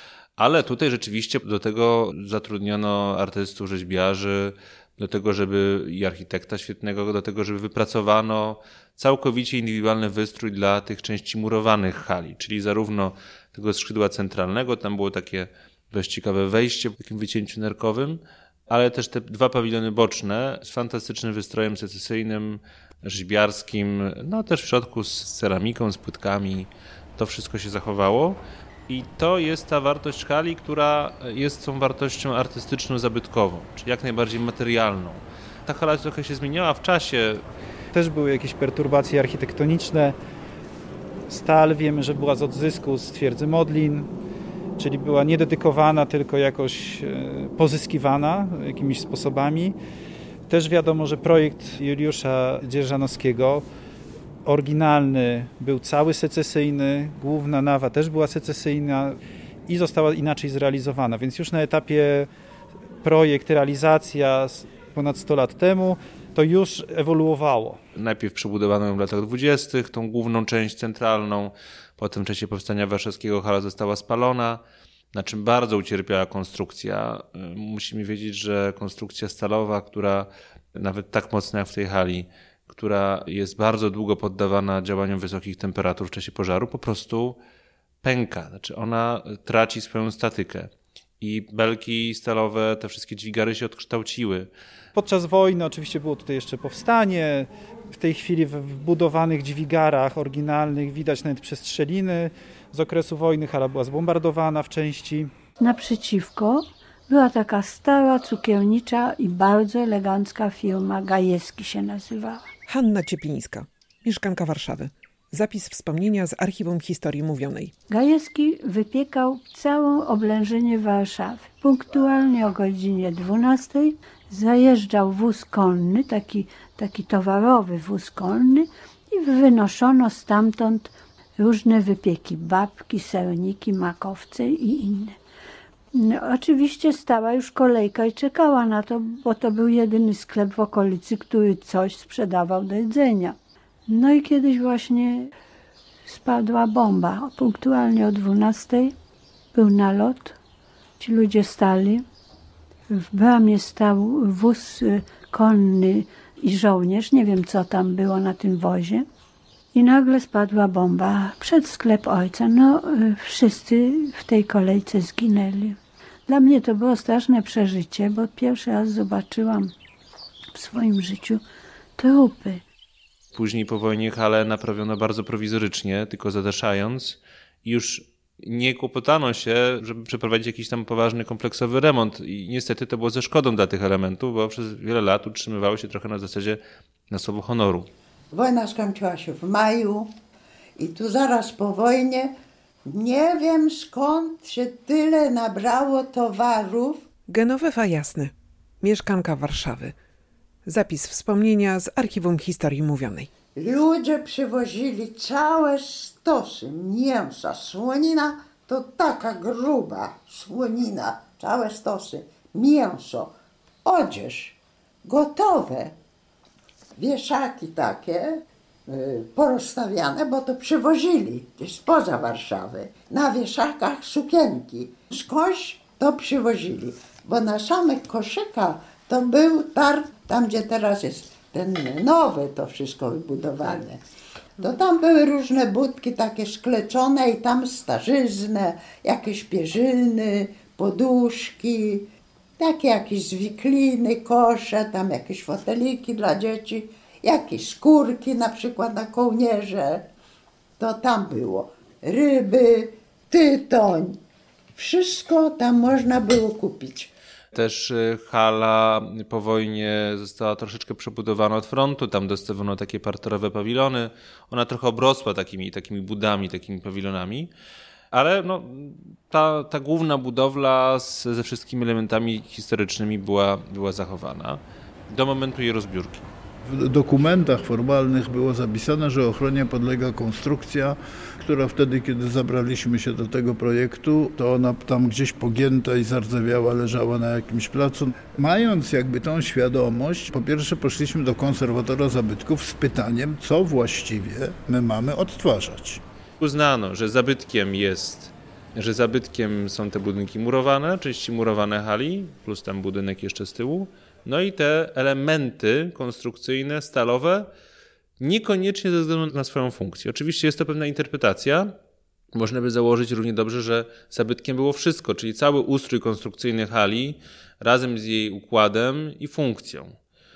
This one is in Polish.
Ale tutaj rzeczywiście do tego zatrudniono artystów, rzeźbiarzy, do tego, żeby i architekta świetnego, do tego, żeby wypracowano całkowicie indywidualny wystrój dla tych części murowanych hali, czyli zarówno tego skrzydła centralnego, tam było takie dość ciekawe wejście w takim wycięciu nerkowym, ale też te dwa pawilony boczne z fantastycznym wystrojem secesyjnym, rzeźbiarskim, no też w środku z ceramiką, z płytkami. To wszystko się zachowało. I to jest ta wartość hali, która jest tą wartością artystyczną, zabytkową, czyli jak najbardziej materialną. Ta hala trochę się zmieniała w czasie. Też były jakieś perturbacje architektoniczne. Stal wiemy, że była z odzysku z twierdzy Modlin, czyli była nie dedykowana, tylko jakoś e, pozyskiwana jakimiś sposobami. Też wiadomo, że projekt Juliusza Dzierżanowskiego oryginalny był cały secesyjny, główna nawa też była secesyjna i została inaczej zrealizowana, więc już na etapie projekt, realizacja ponad 100 lat temu, to już ewoluowało. Najpierw przebudowano ją w latach 20., tą główną część centralną, potem w czasie powstania warszawskiego hala została spalona, na czym bardzo ucierpiała konstrukcja. Musimy wiedzieć, że konstrukcja stalowa, która nawet tak mocna jak w tej hali, która jest bardzo długo poddawana działaniom wysokich temperatur w czasie pożaru, po prostu pęka. Znaczy ona traci swoją statykę. I belki stalowe, te wszystkie dźwigary się odkształciły. Podczas wojny oczywiście było tutaj jeszcze powstanie. W tej chwili w budowanych dźwigarach oryginalnych widać nawet przestrzeliny z okresu wojny. Hala była zbombardowana w części. Naprzeciwko była taka stara, cukiernicza i bardzo elegancka firma, Gajewski się nazywała. Hanna Cieplińska, mieszkanka Warszawy. Zapis wspomnienia z archiwum historii mówionej. Gajewski wypiekał całą oblężenie Warszawy. Punktualnie o godzinie 12 zajeżdżał wóz konny, taki, taki towarowy wóz konny i wynoszono stamtąd różne wypieki, babki, serniki, makowce i inne. No, oczywiście stała już kolejka i czekała na to, bo to był jedyny sklep w okolicy, który coś sprzedawał do jedzenia. No i kiedyś właśnie spadła bomba. Punktualnie o 12 był nalot. Ci ludzie stali. W bramie stał wóz y, konny i żołnierz. Nie wiem, co tam było na tym wozie. I nagle spadła bomba przed sklep ojca. No, y, wszyscy w tej kolejce zginęli. Dla mnie to było straszne przeżycie, bo pierwszy raz zobaczyłam w swoim życiu trupy. Później po wojnie halę naprawiono bardzo prowizorycznie, tylko zadaszając. Już nie kłopotano się, żeby przeprowadzić jakiś tam poważny, kompleksowy remont. I niestety to było ze szkodą dla tych elementów, bo przez wiele lat utrzymywały się trochę na zasadzie na słowo honoru. Wojna skończyła się w maju i tu zaraz po wojnie nie wiem skąd się tyle nabrało towarów. Genowefa Jasny, mieszkanka Warszawy. Zapis wspomnienia z archiwum historii mówionej. Ludzie przywozili całe stosy mięsa. Słonina to taka gruba słonina, całe stosy. Mięso, odzież, gotowe. Wieszaki takie, porozstawiane, bo to przywozili spoza Warszawy. Na wieszakach sukienki. Skądś to przywozili, bo na samych koszykach to był targ, tam gdzie teraz jest ten nowy to wszystko wybudowane. To tam były różne budki takie szkleczone i tam starzyzne, jakieś pierzyny, poduszki, takie jakieś zwikliny, kosze, tam jakieś foteliki dla dzieci, jakieś skórki na przykład na kołnierze. To tam było. Ryby, tytoń. Wszystko tam można było kupić. Też y, hala po wojnie została troszeczkę przebudowana od frontu, tam dostawiono takie parterowe pawilony. Ona trochę obrosła takimi, takimi budami, takimi pawilonami. Ale no, ta, ta główna budowla z, ze wszystkimi elementami historycznymi była, była zachowana do momentu jej rozbiórki. W dokumentach formalnych było zapisane, że ochronie podlega konstrukcja, która wtedy, kiedy zabraliśmy się do tego projektu, to ona tam gdzieś pogięta i zardzewiała, leżała na jakimś placu. Mając jakby tą świadomość, po pierwsze poszliśmy do konserwatora zabytków z pytaniem, co właściwie my mamy odtwarzać. Uznano, że zabytkiem jest, że zabytkiem są te budynki murowane, części murowane hali, plus tam budynek jeszcze z tyłu, no i te elementy konstrukcyjne, stalowe, niekoniecznie ze względu na swoją funkcję. Oczywiście jest to pewna interpretacja. Można by założyć równie dobrze, że zabytkiem było wszystko, czyli cały ustrój konstrukcyjny hali razem z jej układem i funkcją.